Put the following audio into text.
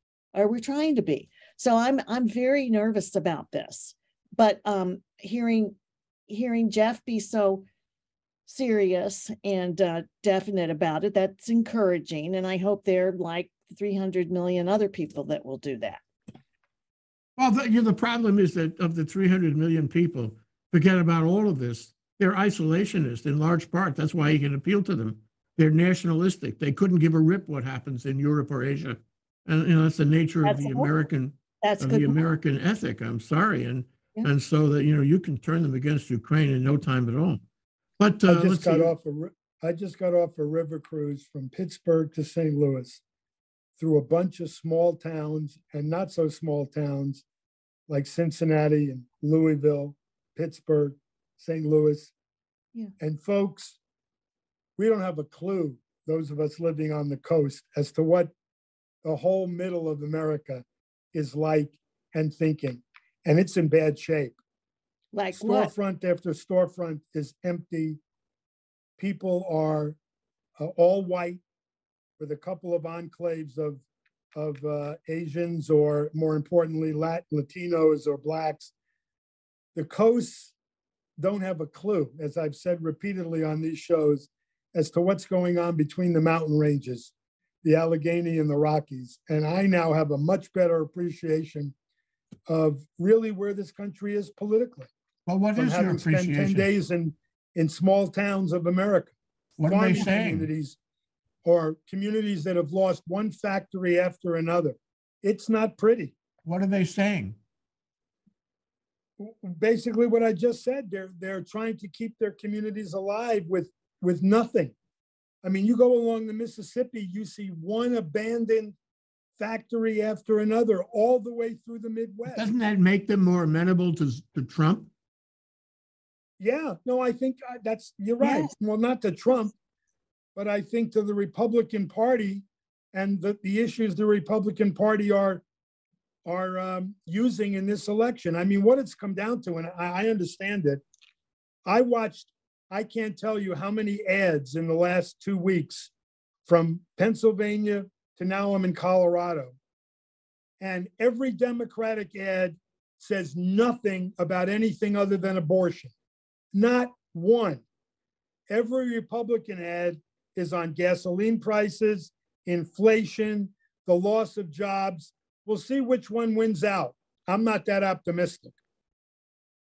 or we're trying to be. So I'm, I'm very nervous about this. But, um, hearing, hearing Jeff be so serious and uh, definite about it. That's encouraging. And I hope they're like 300 million other people that will do that. Well, the, you know, the problem is that of the 300 million people, forget about all of this. They're isolationist in large part. That's why you can appeal to them. They're nationalistic. They couldn't give a rip what happens in Europe or Asia. And, you know, that's the nature of the. American That's of the American ethic. I'm sorry. And, Yeah. and so that, you know, you can turn them against Ukraine in no time at all. But, I uh, just got see. off a, ri- I just got off a river cruise from Pittsburgh to St. Louis through a bunch of small towns and not so small towns like Cincinnati and Louisville, Pittsburgh, St. Louis. Yeah. And folks, we don't have a clue, those of us living on the coast, as to what the whole middle of America is like and thinking. And it's in bad shape Like what? storefront after storefront is empty. People are uh, all white with a couple of enclaves of, of uh, Asians or more importantly, Lat- Latinos or Blacks. The coasts don't have a clue, as I've said repeatedly on these shows, as to what's going on between the mountain ranges, the Allegheny and the Rockies. And I now have a much better appreciation of really where this country is politically Well, what is your having spent ten days in, in small towns of America. What are they saying? Communities or communities that have lost one factory after another. It's not pretty. What are they saying? Basically, what I just said, they're, they're trying to keep their communities alive with, with nothing. I mean, you go along the Mississippi, you see one abandoned factory after another, all the way through the Midwest. Doesn't that make them more amenable to, to Trump? Yeah, no, I think uh, that's, you're right. Yes. Well, not to Trump, but I think to the Republican Party and the, the issues the Republican Party are, are um, using in this election. I mean, what it's come down to, and I, I understand it. I watched, I can't tell you how many ads in the last two weeks from Pennsylvania to now I'm in Colorado. And every Democratic ad says nothing about anything other than abortion. Not one. Every Republican ad is on gasoline prices, inflation, the loss of jobs. We'll see which one wins out. I'm not that optimistic.